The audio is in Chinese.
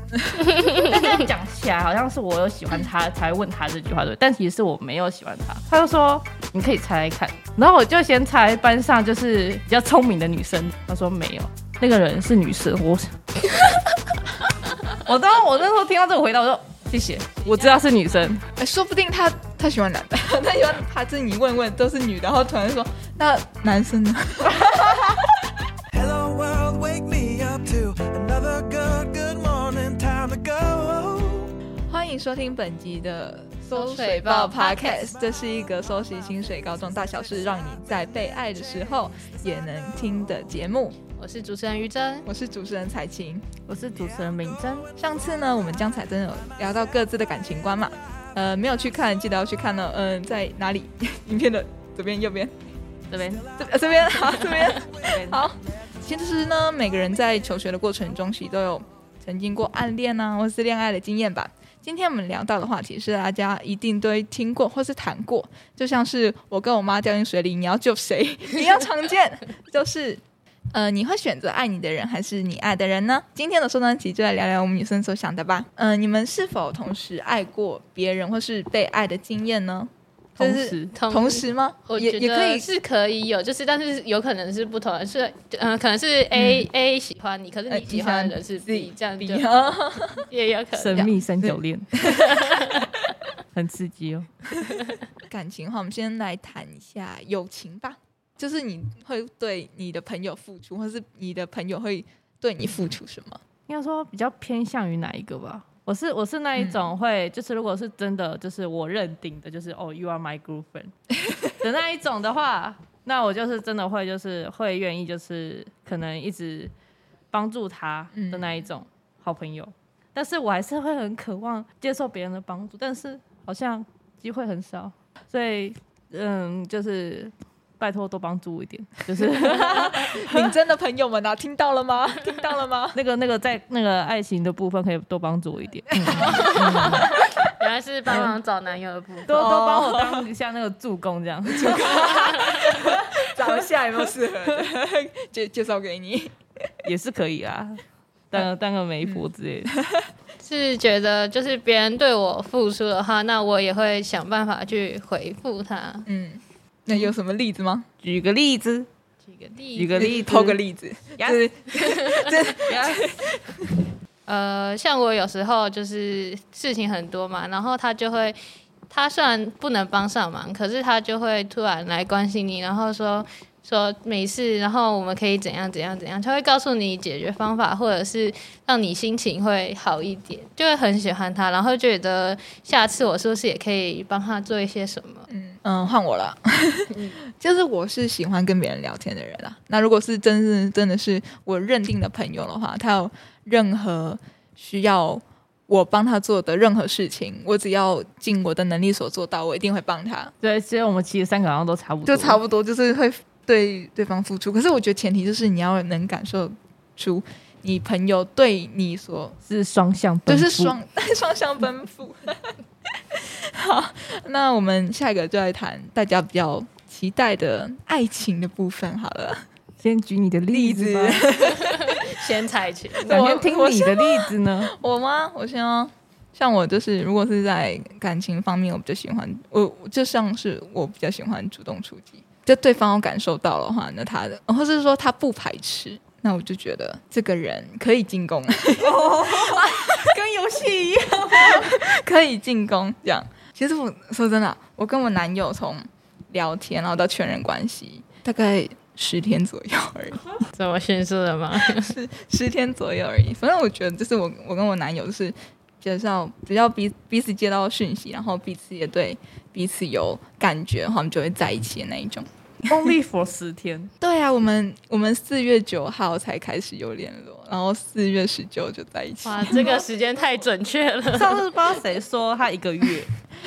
但这样讲起来好像是我有喜欢他才问他这句话对，但其实是我没有喜欢他。他就说你可以猜猜看，然后我就先猜班上就是比较聪明的女生，他说没有，那个人是女生，我 我当时我那时候听到这个回答，我说谢谢，我知道是女生，哎说不定他他喜欢男的， 他喜欢他自己问问都是女的，然后突然说那男生呢？ Hello world, wake me up to another good, good morning, time to go. 欢迎收听本集的《搜水报 Podcast 这是一个搜集薪水高中大小事，让你在被爱的时候也能听的节目。我是主持人于真，我是主持人彩琴。我是主持人明真，上次呢，我们江彩真有聊到各自的感情观嘛，呃，没有去看，记得要去看哦。嗯、在哪里？ 影片的左边、右边、这边这 呃这边好，这边这边好。其实呢，每个人在求学的过程中，其实都有曾经过暗恋啊，或是恋爱的经验吧。今天我们聊到的话题是大家一定都听过或是谈过，就像是我跟我妈掉进水里，你要救谁？ 一样常见，就是呃，你会选择爱你的人还是你爱的人呢？今天的收单集就来聊聊我们女生所想的吧。嗯、你们是否同时爱过别人或是被爱的经验呢？就同是时同同时吗？我也觉也可得以是可以有，就是但是有可能是不同的，是嗯、呃可能是 A、A 喜欢你，可是呃你喜欢的人是 B，这样就 B 啊也有可神能。秘三角恋， 很刺激哦。 感情的话，我们先来谈一下友情吧。就是你会对你的朋友付出，或是你的朋友会对你付出 什么？应该说比较偏向于哪一个吧？我是我是那一种会，就是如果是真的，就是我认定的，就是哦，you are my girlfriend 的那一种的话，那我就是真的会，就是会愿意，就是可能一直帮助他的那一种好朋友。但是我还是会很渴望接受别人的帮助，但是好像机会很少，所以嗯，就是拜托多帮助我一点，就是 领真的朋友们啊，听到了吗？ 听到了吗？那个那个在那个爱情的部分可以多帮助我一点。原来是帮忙找男友 的部分。多多哦帮我当一下那个助攻，这样找一下有没有适合的， 介介绍给你。 也是可以啊。当个当个媒婆之类的，是觉得就是别人对我付出的话，那我也会想办法去回复他。嗯，那有什么例子吗？举个例子，举个举例子，个 例子，抛个例子，呀就是呀，呃，像我有时候就是事情很多嘛，然后他就会，他虽然不能帮上忙，可是他就会突然来关心你，然后说说没事，然后我们可以怎样怎样怎样，他会告诉你解决方法，或者是让你心情会好一点，就会很喜欢他，然后觉得下次我是不是也可以帮他做一些什么？嗯嗯，换我了。嗯 就是我是喜欢跟别人聊天的人啦。那如果是真是真的是我认定的朋友的话，他有任何需要我帮他做的任何事情，我只要尽我的能力所做到，我一定会帮他。 对，其实我们其实三个好像都差不多，就差不多就是会对对方付出。可是我觉得前提就是你要能感受出你朋友对你所是双向奔就赴，是双 双向奔赴。 好，那我们下一个就来谈大家比较期待的爱情的部分好了。先举你的例子吧， 先采 取。想先听你的例子呢？ 我吗？我先哦。像我就是，如果是在感情方面，我比较喜欢我我就像是我比较喜欢主动出击，就对方有感受到的话，那他的，或是说他不排斥，那我就觉得这个人可以进攻，哦 跟游戏一样，可以进攻这样。其实我说真的啊，我跟我男友从聊天然后到确认关系，大概十天左右而已。这么迅速的吗？ 是十天左右而已。反正我觉得，就是我我跟我男友就是比较比较彼彼此接到讯息，然后彼此也对彼此有感觉，然后我们就会在一起的那一种。 only for 十天，对啊，我们我们四月九号才开始有联络，然后四月十九就在一起。哇，这 个时间太准确 了。上次不知道谁说他一个 月，